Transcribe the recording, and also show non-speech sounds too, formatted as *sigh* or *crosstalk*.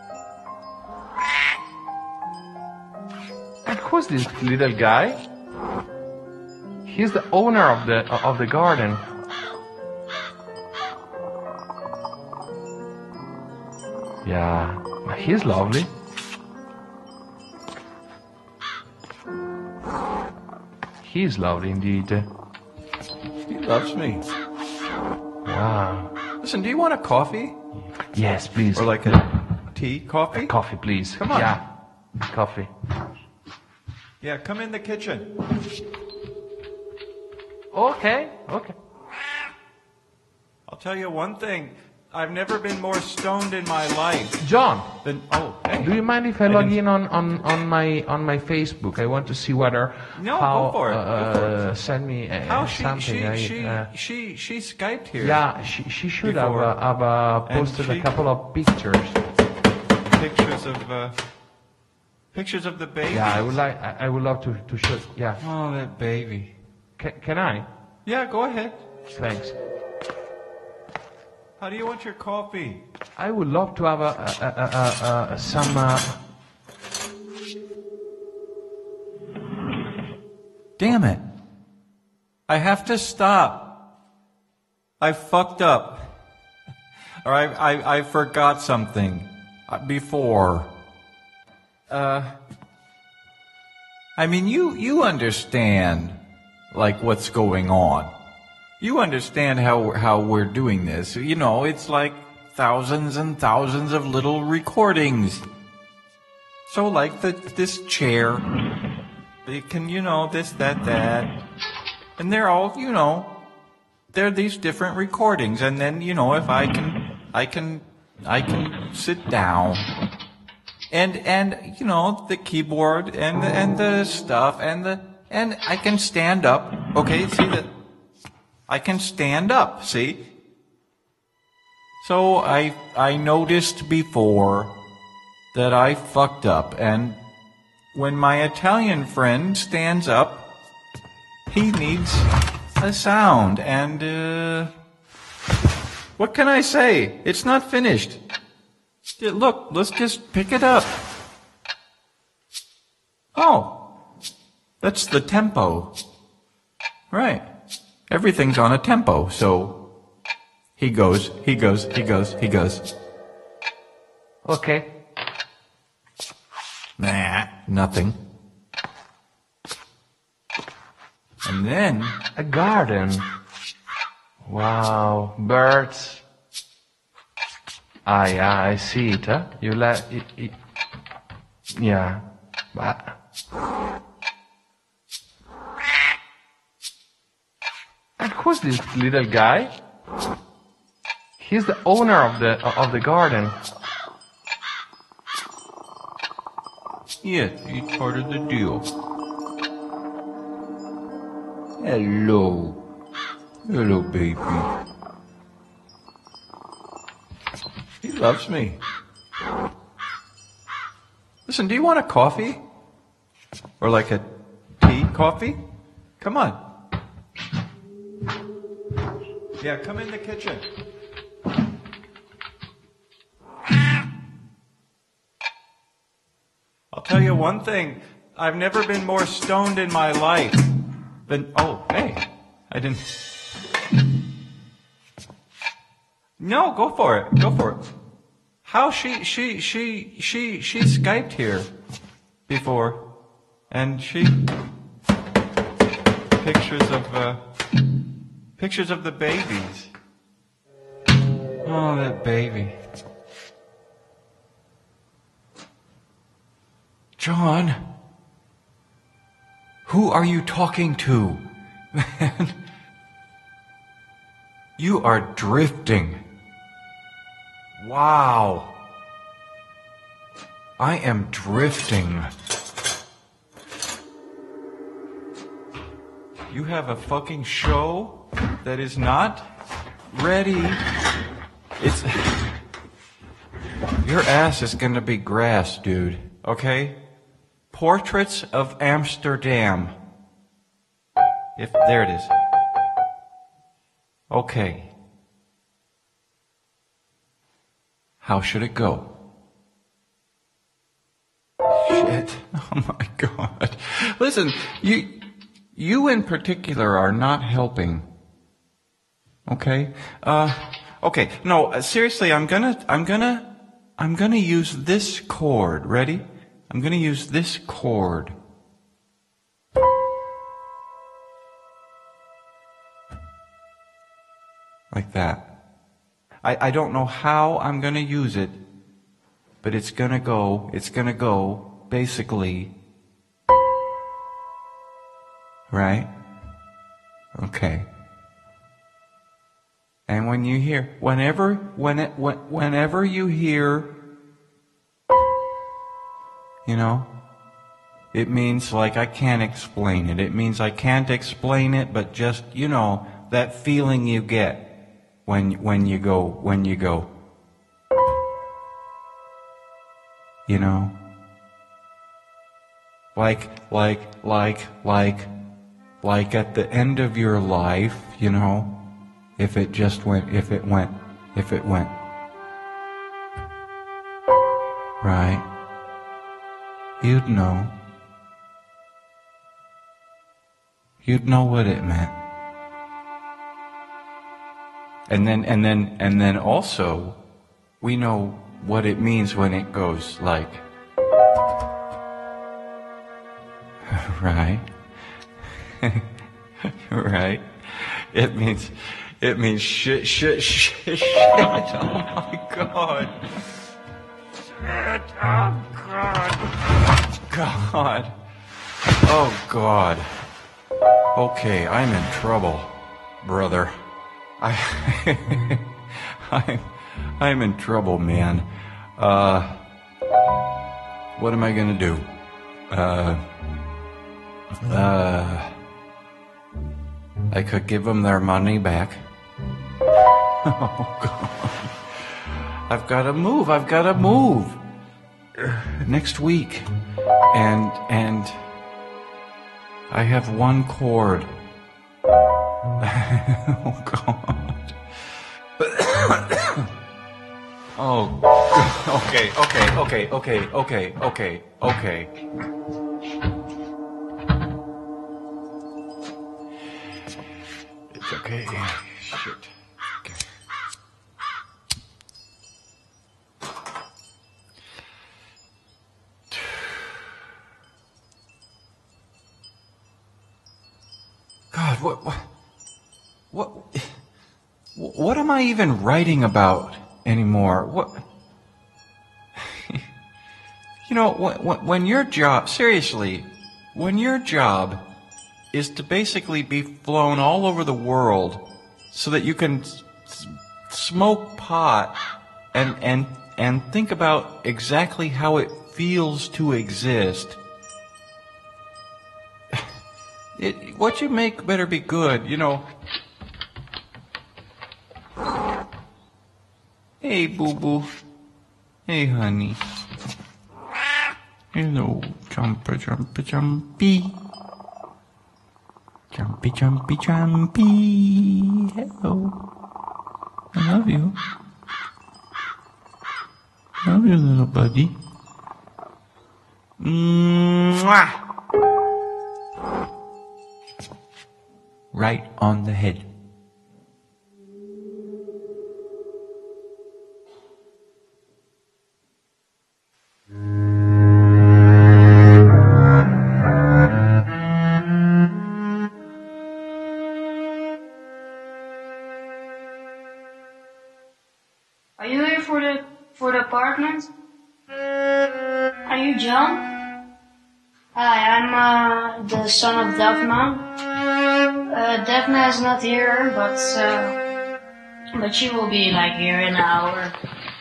And who's this little guy? He's the owner of the of the garden. Yeah, he's lovely. He's lovely indeed. Uh, he loves me. Wow. Listen, do you want a coffee? Yes, please. Or like a tea? Coffee? coffee, please. Come on. Yeah, coffee. Yeah, come in the kitchen. Okay, okay. I'll tell you one thing. I've never been more stoned in my life John, than. Oh, hey. do you mind if I, I log in on, on, on my on my Facebook? I want to see whether No, how go for it, Uh, go for it. send me uh, How she something. she I, she, uh, she she Skyped here. yeah, she, she should have Before. uh, have uh, posted she- a couple of pictures. Pictures of uh, pictures of the baby. Yeah, I would like I, I would love to to show. Yeah, Oh, that baby. can, can I? Yeah, go ahead. Thanks. How do you want your coffee? I would love to have a, a, a, a, a, some. Uh, Damn it. I have to stop. I fucked up. *laughs* Or I, I, I forgot something uh, before. Uh, I mean, you, you understand, like, what's going on. You understand how, how we're doing this. You know, it's like thousands and thousands of little recordings. So, like, the, this chair, it can, you know, this, that, that. And they're all, you know, they're these different recordings. And then, you know, if I can, I can, I can sit down. And, and, you know, the keyboard and the, and the stuff and the, and I can stand up. Okay, see that? I can stand up, see? So I, I noticed before that I fucked up and when my Italian friend stands up, he needs a sound, and uh, what can I say? It's not finished. Look, let's just pick it up. Oh, that's the tempo. Right. Everything's on a tempo, so he goes, he goes, he goes, he goes. okay. Nah, nothing. And then A garden. Wow, birds. Ah, yeah, I see it, huh? You let it, it, yeah. But, who's this little guy? He's the owner of the of the garden. Yeah, it's part of the deal. Hello. Hello, baby. He loves me. Listen, do you want a coffee? Or like a tea coffee? Come on. Yeah, come in the kitchen. I'll tell you one thing. I've never been more stoned in my life than. Oh, hey. I didn't. No, go for it. Go for it. how she she she she she Skyped here before, and she pictures of uh, pictures of the babies. Oh, that baby. John, who are you talking to? Man, you are drifting. Wow. I am drifting. You have a fucking show that is not ready. It's. *laughs* Your ass is gonna be grass, dude. Okay? Portraits of Amsterdam. If. There it is. Okay. How should it go? Shit. *laughs* Oh my god. Listen, you you in particular are not helping. Okay? Uh okay. No, uh, seriously, I'm to I'm to I'm to use this chord. Ready? I'm to use this chord. Like that. I, I don't know how I'm to use it, but it's to go, it's to go basically. Right? Okay. And when you hear, whenever, when it, when, whenever you hear, you know, it means like I can't explain it. It means I can't explain it, but just, you know, that feeling you get when when you go when you go you know like like like like like at the end of your life you know if it just went if it went if it went. Right? You'd know. You'd know what it meant. And then, and then, and then also, we know what it means when it goes like, *laughs* right? *laughs* right? It means, it means shit, shit, shit, shit. *laughs* Oh my God. Shit, oh God. God. Oh God. Okay, I'm in trouble, brother. I, *laughs* I'm, I'm in trouble, man. Uh, what am I gonna do? Uh, uh, I could give them their money back. *laughs* Oh, God. I've got to move. I've got to move next week, and and I have one cord. *laughs* oh God. *coughs* oh. *coughs* Okay. Okay. Okay. Okay. Okay. Okay. Okay. It's okay. Shit. Okay. God, what, what, what, what am I even writing about anymore? What, *laughs* you know, when, when your job, seriously, when your job is to basically be flown all over the world so that you can smoke pot and, and, and think about exactly how it feels to exist. *laughs* It, what you make better be good, you know. Hey, boo boo. Hey, honey. Hello, jumpy, jumpy, jumpy. Jumpy, jumpy, jumpy. Hello. I love you. Love you, little buddy. Mwah! Right on the head. Uh, but she will be like here in an hour.